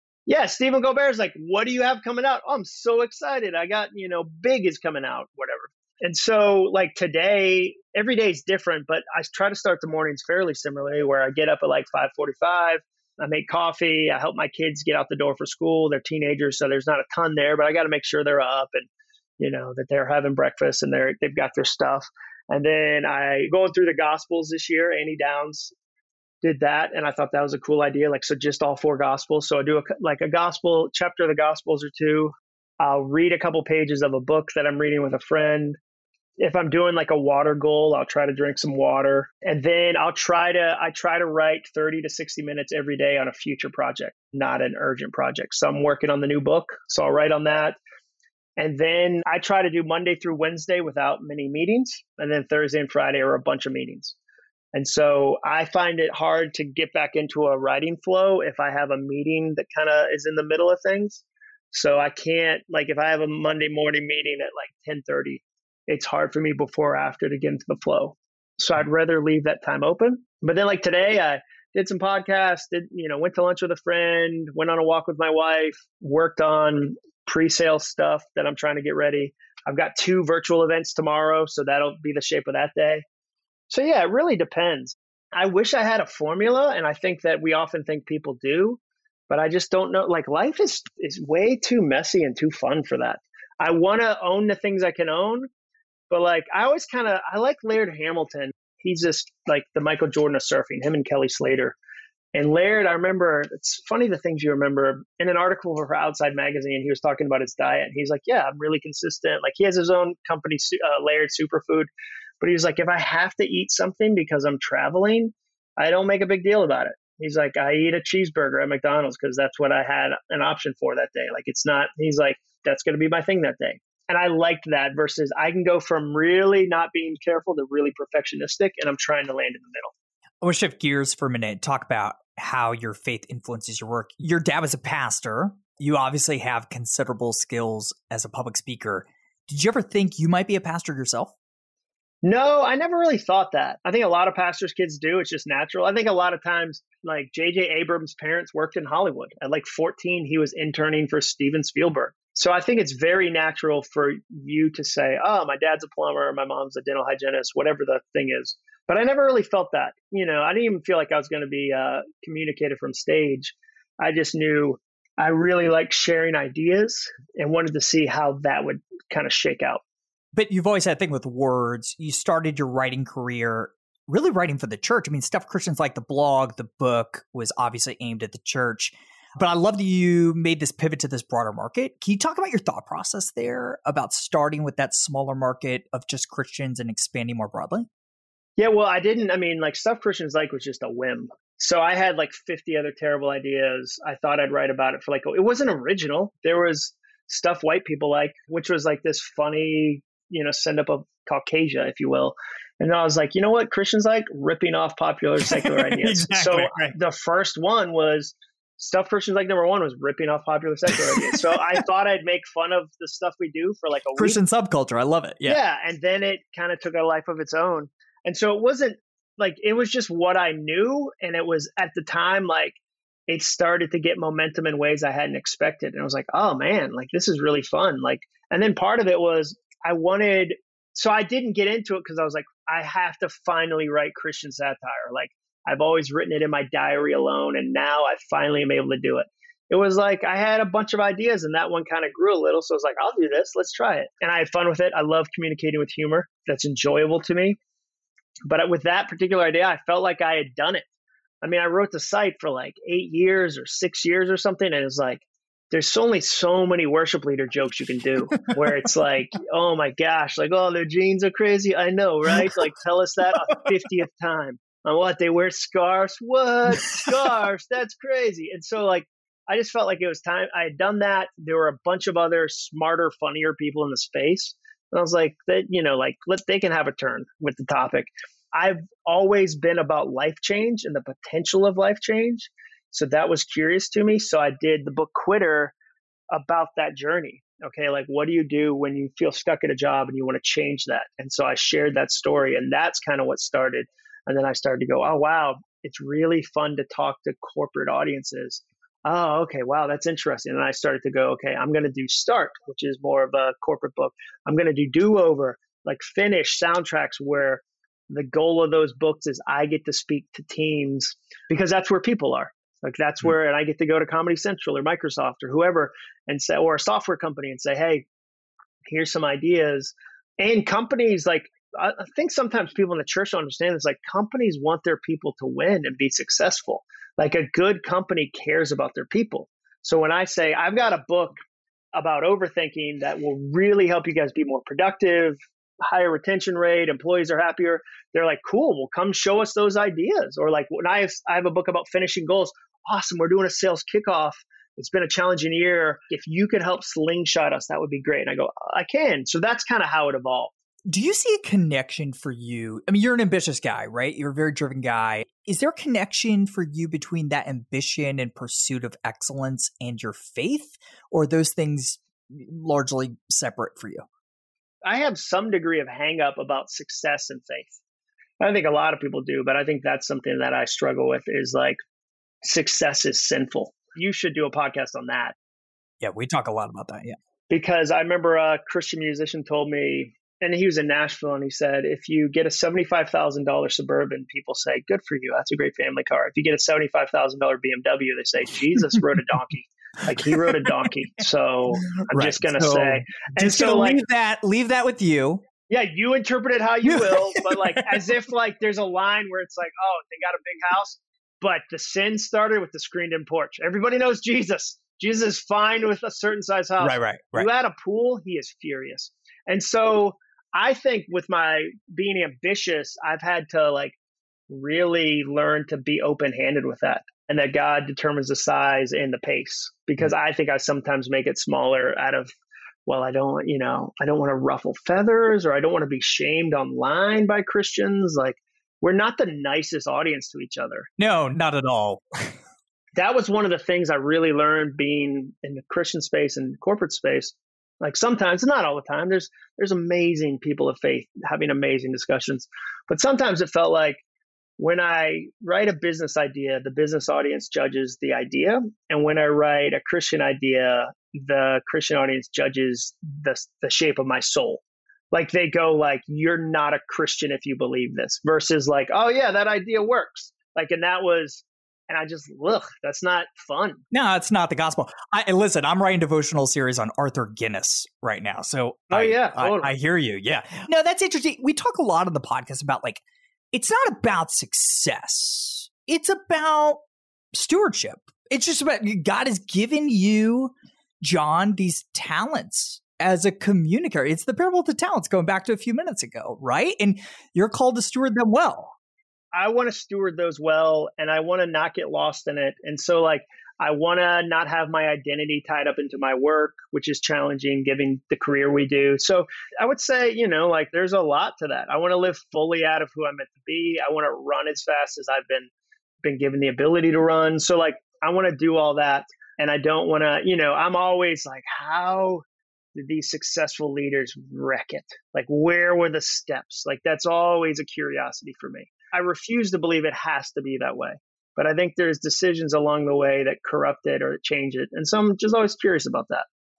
yeah, Stephen Colbert's like, what do you have coming out? Oh, I'm so excited. I got you know, Big is coming out, whatever. And so, like today, every day is different, but I try to start the mornings fairly similarly, where I get up at like 5:45. I make coffee. I help my kids get out the door for school. They're teenagers, so there's not a ton there, but I got to make sure they're up and you know that they're having breakfast and they're they've got their stuff. And then I going through the Gospels this year. Annie Downs did that, and I thought that was a cool idea. Like so, just all four Gospels. So I do a, like a Gospel chapter of the Gospels or two. I'll read a couple pages of a book that I'm reading with a friend if I'm doing like a water goal, I'll try to drink some water. And then I'll try to I try to write 30 to 60 minutes every day on a future project, not an urgent project. So I'm working on the new book, so I'll write on that. And then I try to do Monday through Wednesday without many meetings, and then Thursday and Friday are a bunch of meetings. And so I find it hard to get back into a writing flow if I have a meeting that kind of is in the middle of things. So I can't like if I have a Monday morning meeting at like 10:30, it's hard for me before or after to get into the flow. So I'd rather leave that time open. But then like today, I did some podcasts, did, you know, went to lunch with a friend, went on a walk with my wife, worked on pre-sale stuff that I'm trying to get ready. I've got two virtual events tomorrow, so that'll be the shape of that day. So yeah, it really depends. I wish I had a formula, and I think that we often think people do, but I just don't know. Like life is is way too messy and too fun for that. I want to own the things I can own, but like, I always kind of I like Laird Hamilton. He's just like the Michael Jordan of surfing. Him and Kelly Slater. And Laird, I remember it's funny the things you remember. In an article for Outside Magazine, he was talking about his diet. And he's like, "Yeah, I'm really consistent. Like he has his own company, uh, Laird Superfood." But he was like, "If I have to eat something because I'm traveling, I don't make a big deal about it." He's like, "I eat a cheeseburger at McDonald's because that's what I had an option for that day. Like it's not." He's like, "That's going to be my thing that day." And I liked that versus I can go from really not being careful to really perfectionistic, and I'm trying to land in the middle. I want to shift gears for a minute, talk about how your faith influences your work. Your dad was a pastor. You obviously have considerable skills as a public speaker. Did you ever think you might be a pastor yourself? No, I never really thought that. I think a lot of pastors' kids do. It's just natural. I think a lot of times, like J.J. Abrams' parents worked in Hollywood. At like 14, he was interning for Steven Spielberg. So I think it's very natural for you to say, oh, my dad's a plumber, my mom's a dental hygienist, whatever the thing is. But I never really felt that. You know, I didn't even feel like I was going to be uh, communicated from stage. I just knew I really liked sharing ideas and wanted to see how that would kind of shake out. But you've always had a thing with words. You started your writing career really writing for the church. I mean, stuff Christians like the blog, the book was obviously aimed at the church. But I love that you made this pivot to this broader market. Can you talk about your thought process there about starting with that smaller market of just Christians and expanding more broadly? Yeah, well, I didn't. I mean, like stuff Christians like was just a whim. So I had like 50 other terrible ideas. I thought I'd write about it for like, it wasn't original. There was stuff white people like, which was like this funny, you know, send up a Caucasia, if you will. And then I was like, you know what Christians like? Ripping off popular secular ideas. exactly, so right. the first one was stuff Christians like number one was ripping off popular secular ideas. So I thought I'd make fun of the stuff we do for like a Christian week. subculture. I love it. Yeah. Yeah. And then it kind of took a life of its own. And so it wasn't like it was just what I knew. And it was at the time like it started to get momentum in ways I hadn't expected. And I was like, oh man, like this is really fun. Like, and then part of it was I wanted, so I didn't get into it because I was like, I have to finally write Christian satire. Like, I've always written it in my diary alone, and now I finally am able to do it. It was like I had a bunch of ideas, and that one kind of grew a little. So I was like, I'll do this. Let's try it. And I had fun with it. I love communicating with humor. That's enjoyable to me. But with that particular idea, I felt like I had done it. I mean, I wrote the site for like eight years or six years or something, and it's like there's only so many worship leader jokes you can do where it's like, oh my gosh, like, oh, their jeans are crazy. I know, right? Like, tell us that a 50th time on what they wear scarves. What scarves? That's crazy. And so like I just felt like it was time. I had done that. There were a bunch of other smarter, funnier people in the space. And I was like, that you know, like let they can have a turn with the topic. I've always been about life change and the potential of life change. So that was curious to me. So I did the book Quitter about that journey. Okay, like what do you do when you feel stuck at a job and you want to change that? And so I shared that story, and that's kind of what started and then I started to go, oh, wow, it's really fun to talk to corporate audiences. Oh, okay. Wow, that's interesting. And I started to go, okay, I'm going to do Start, which is more of a corporate book. I'm going to do Do Over, like finish soundtracks where the goal of those books is I get to speak to teams because that's where people are. Like that's mm-hmm. where, and I get to go to Comedy Central or Microsoft or whoever and say, or a software company and say, hey, here's some ideas. And companies like, I think sometimes people in the church don't understand this. Like companies want their people to win and be successful. Like a good company cares about their people. So when I say I've got a book about overthinking that will really help you guys be more productive, higher retention rate, employees are happier. They're like, cool, well, come show us those ideas. Or like when I have, I have a book about finishing goals, awesome, we're doing a sales kickoff. It's been a challenging year. If you could help slingshot us, that would be great. And I go, I can. So that's kind of how it evolved. Do you see a connection for you? I mean, you're an ambitious guy, right? You're a very driven guy. Is there a connection for you between that ambition and pursuit of excellence and your faith? Or those things largely separate for you? I have some degree of hang up about success and faith. I think a lot of people do, but I think that's something that I struggle with is like success is sinful. You should do a podcast on that. Yeah, we talk a lot about that. Yeah. Because I remember a Christian musician told me, and he was in Nashville, and he said, if you get a $75,000 Suburban, people say, good for you. That's a great family car. If you get a $75,000 BMW, they say, Jesus rode a donkey. Like he rode a donkey. So I'm right. just gonna so, say, and so like, leave that leave that with you. Yeah, you interpret it how you will, but like as if like there's a line where it's like, oh, they got a big house, but the sin started with the screened-in porch. Everybody knows Jesus. Jesus is fine with a certain size house. Right, right, right. You add a pool, he is furious. And so I think with my being ambitious, I've had to like really learn to be open-handed with that and that God determines the size and the pace because mm. I think I sometimes make it smaller out of well I don't you know I don't want to ruffle feathers or I don't want to be shamed online by Christians like we're not the nicest audience to each other. No, not at all. that was one of the things I really learned being in the Christian space and corporate space. Like sometimes, not all the time, there's there's amazing people of faith having amazing discussions, but sometimes it felt like when I write a business idea, the business audience judges the idea. And when I write a Christian idea, the Christian audience judges the, the shape of my soul. Like they go like, you're not a Christian if you believe this versus like, oh yeah, that idea works. Like, and that was, and I just, look, that's not fun. No, it's not the gospel. I listen, I'm writing devotional series on Arthur Guinness right now. So oh I, yeah, totally. I, I hear you. Yeah. No, that's interesting. We talk a lot on the podcast about like, it's not about success. It's about stewardship. It's just about God has given you, Jon, these talents as a communicator. It's the parable of the talents going back to a few minutes ago, right? And you're called to steward them well. I want to steward those well and I want to not get lost in it. And so, like, I want to not have my identity tied up into my work, which is challenging given the career we do. So I would say, you know, like there's a lot to that. I want to live fully out of who I'm meant to be. I want to run as fast as I've been been given the ability to run. So like I want to do all that and I don't want to, you know, I'm always like how did these successful leaders wreck it? Like where were the steps? Like that's always a curiosity for me. I refuse to believe it has to be that way. But I think there's decisions along the way that corrupt it or change it. And so I'm just always curious about that.